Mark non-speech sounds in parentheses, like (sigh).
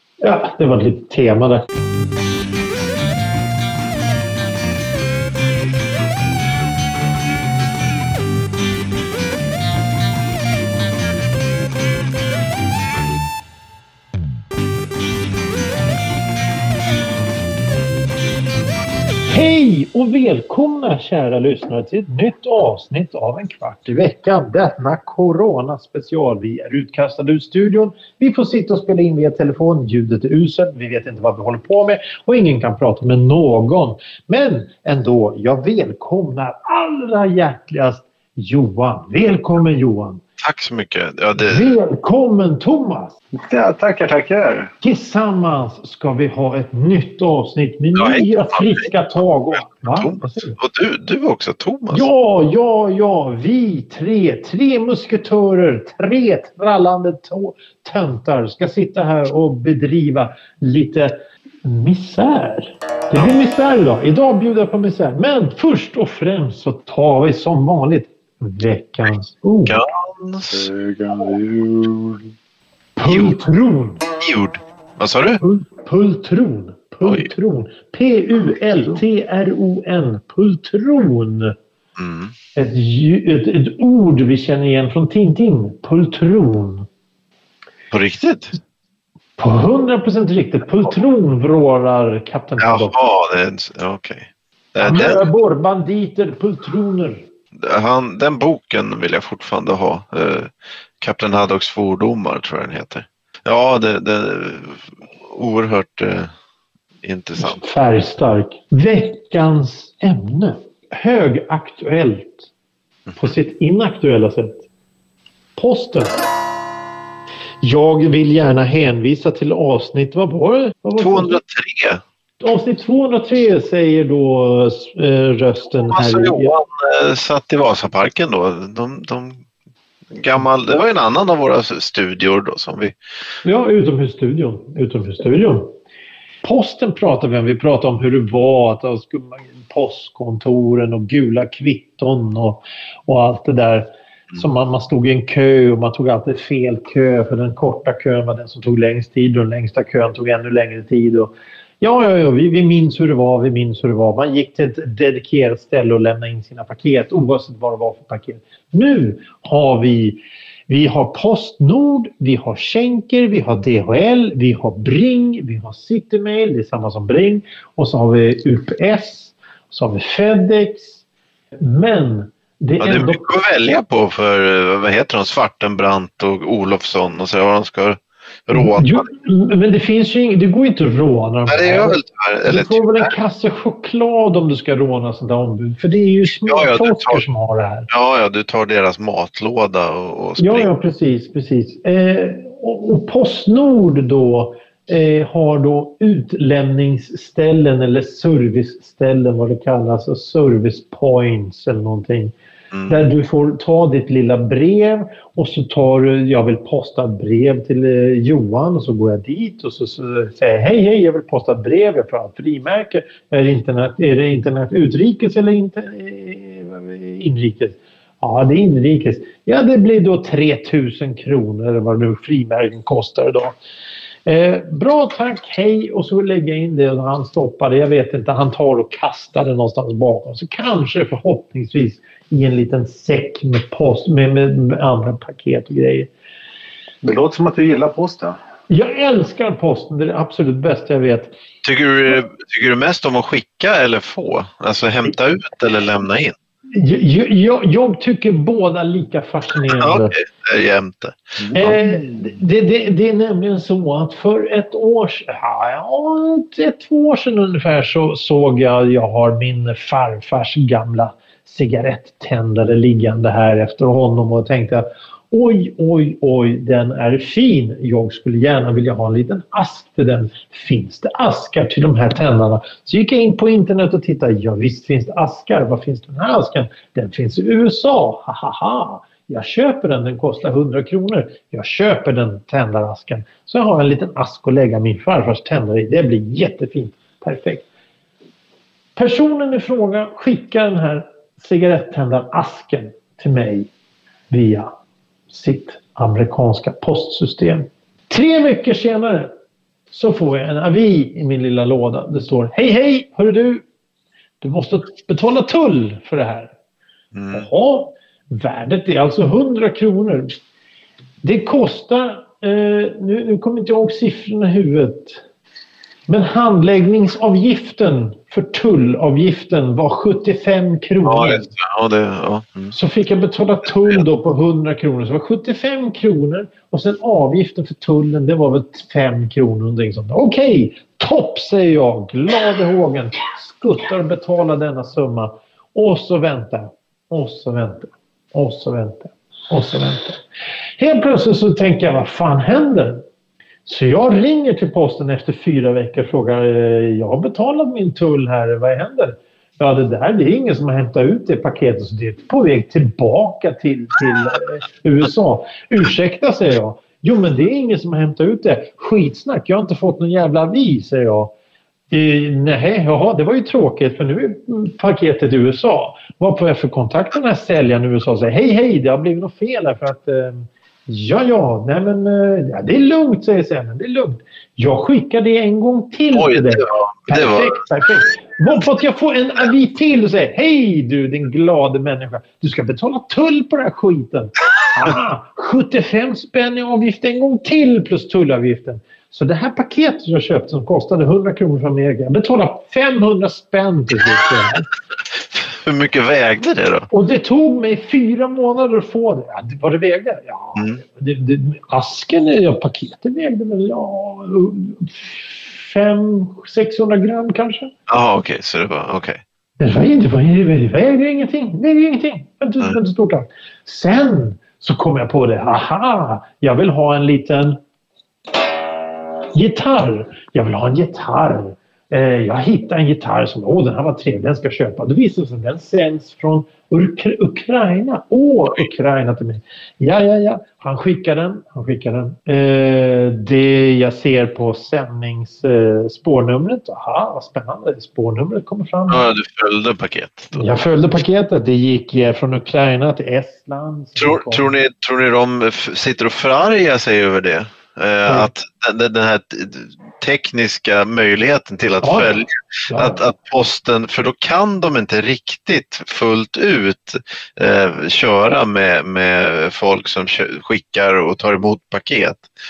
Ja, det var ett litet tema där. Välkomna kära lyssnare till ett nytt avsnitt av En kvart i veckan. Denna Corona special. Vi är utkastade ur studion. Vi får sitta och spela in via telefon. Ljudet är uselt. Vi vet inte vad vi håller på med och ingen kan prata med någon. Men ändå, jag välkomnar allra hjärtligast Johan. Välkommen Johan! Tack så mycket. Ja, det... Välkommen Thomas! Ja, tackar, tackar. Tillsammans ska vi ha ett nytt avsnitt med Ja, nya friska tag. Och, va? Och du, du också Thomas? Ja, ja, ja. Vi tre, tre musketörer, tre trallande töntar ska sitta här och bedriva lite misär. Det blir misär idag. Idag bjuder jag på misär. Men först och främst så tar vi som vanligt veckans ord. Ögon, jul. Pultron. jord. Vad sa du? Pul- Pultron. Pultron. P-U-L-T-R-O-N. Pultron. Mm. Ett, ett, ett ord vi känner igen från Tintin. Pultron. På riktigt? På 100% riktigt. Pultron vrålar Kapten Haddock. Jaha, okej. Den, Möbor, banditer, pultroner. Han, den boken vill jag fortfarande ha. Eh, Kapten Haddocks svordomar tror jag den heter. Ja, det, det är oerhört eh, intressant. Färgstark. Veckans ämne. Högaktuellt. På sitt inaktuella sätt. Posten. Jag vill gärna hänvisa till avsnitt, vad var det? Vad var det? 203. Avsnitt 203 säger då eh, rösten och här. Johan eh, satt i Vasaparken då. De, de, gammal, det var en annan av våra studior då som vi... Ja, utomhusstudion. Utomhusstudion. Posten pratar vi om. Vi pratar om hur det var att ha postkontoren och gula kvitton och, och allt det där. Som man, man stod i en kö och man tog alltid fel kö för den korta kön var den som tog längst tid och den längsta kön tog ännu längre tid. Och, ja, ja, ja vi, vi minns hur det var. Vi minns hur det var. Man gick till ett dedikerat ställe och lämnade in sina paket oavsett vad det var för paket. Nu har vi vi har Postnord, vi har Schenker, vi har DHL, vi har Bring, vi har Citymail, det är samma som Bring. Och så har vi UPS, så har vi Fedex. Men det Ja, är det är ändå... mycket att välja på för, eh, vad heter de, Svartenbrandt och Olofsson och så vad de ska råna. Jo, men det finns ju ing... Det går inte att råna Nej, det gör väl tyvärr. Du får väl en kasse choklad om du ska råna sånt där ombud. För det är ju Ja, ja, tar- som har det här. Ja, ja, du tar deras matlåda och, och Ja, springer. ja precis. precis. Eh, och, och Postnord då eh, har då utlämningsställen eller serviceställen vad det kallas. Och service points eller någonting. Mm. Där du får ta ditt lilla brev och så tar du, jag vill posta ett brev till eh, Johan och så går jag dit och så, så säger jag hej hej jag vill posta ett brev, jag får ha ett frimärke. Är det internet, är det internet utrikes eller inter, eh, inrikes? Ja, det är inrikes. Ja, det blir då 3000 kronor eller vad nu frimärken kostar idag. Eh, bra tack, hej och så lägger jag in det och han stoppar det. Jag vet inte, han tar och kastar det någonstans bakom. Så kanske förhoppningsvis i en liten säck med, post, med, med, med andra paket och grejer. Det låter som att du gillar posten. Jag älskar posten, det är det absolut bästa jag vet. Tycker, du, tycker du mest om att skicka eller få? Alltså hämta ut eller lämna in? Jag, jag, jag tycker båda lika fascinerande. Okej, det är jämte. Eh, det, det, det är nämligen så att för ett år sedan, ja, ett, två år sedan ungefär så såg jag, jag har min farfars gamla cigarettändare liggande här efter honom och tänkte oj, oj, oj, den är fin. Jag skulle gärna vilja ha en liten ask till den. Finns det askar till de här tändarna? Så gick jag in på internet och tittade. Ja, visst finns det askar. Var finns den här asken? Den finns i USA. Ha, ha, ha. Jag köper den, den kostar 100 kronor. Jag köper den tändarasken. Så jag har en liten ask att lägga min farfars tändare i. Det blir jättefint. Perfekt. Personen i fråga skickar den här cigarettändarasken till mig via sitt amerikanska postsystem. Tre veckor senare så får jag en avi i min lilla låda. Det står Hej hej! Hör du! Du måste betala tull för det här. Mm. Jaha, värdet är alltså 100 kronor. Det kostar, eh, nu, nu kommer inte jag ihåg siffrorna i huvudet. Men handläggningsavgiften för tullavgiften var 75 kronor. Ja, det. Ja, det, ja. Mm. Så fick jag betala tull då på 100 kronor. Så det var 75 kronor och sen avgiften för tullen det var väl 5 kronor. Okej, topp säger jag. Glad i hågen. Skuttar och betalar denna summa. Och så väntar. Och så väntar. Och så väntar. Och så väntar. Helt plötsligt så tänker jag, vad fan händer? Så jag ringer till posten efter fyra veckor och frågar, eh, jag har betalat min tull här, vad händer? Ja, det där det är ingen som har hämtat ut det paketet så det är på väg tillbaka till, till eh, USA. Ursäkta, säger jag. Jo, men det är ingen som har hämtat ut det. Skitsnack, jag har inte fått någon jävla avi, säger jag. Eh, nej, jaha, det var ju tråkigt för nu är paketet i USA. Vad får jag för kontakt med den här säljaren i USA och säga hej, hej, det har blivit något fel här för att eh, Ja, ja, nej men eh, ja, det är lugnt säger säljaren. Det är lugnt. Jag skickar det en gång till Oj, till det dig. Det var Perfekt, perfekt. Att jag får en avi till och säger Hej du din glade människa. Du ska betala tull på den här skiten. (laughs) Ah, 75 spänn i avgift en gång till plus tullavgiften. Så det här paketet jag köpte som kostade 100 kronor från Amerika. Jag betalade 500 spänn till slut. (laughs) hur mycket vägde det då? Och det tog mig fyra månader att få det. Ja, det- vad det vägde? Ja, Mm. det, det, asken, ja, paketet vägde väl ja, 500-600 gram kanske. Jaha, okej. så det var... Okej. Det var inte, det var- det vägde ingenting. Det vägde ingenting. Det var inte, var inte stort allt. Sen så kom jag på det. Aha! Jag vill ha en liten gitarr. Jag vill ha en gitarr. Eh, jag hittade en gitarr som, åh den här var trevlig, den ska jag köpa. Då visade det sig att den sänds från Uk- Ukraina. Åh, Ukraina till mig. Ja, ja, ja. Han skickar den. Han skickar den. Eh, det jag ser på sändnings eh. Aha, vad spännande. Spårnumret kommer fram. Ja, du följde paketet. Jag följde paketet. Det gick eh, från Ukraina till Estland. Tror, tror, ni, tror ni de sitter och förargar sig över det? Eh, Att den, den här tekniska möjligheten till att Ja. följa, Ja. att, att posten, för då kan de inte riktigt fullt ut eh, köra med, med folk som skickar och tar emot paket.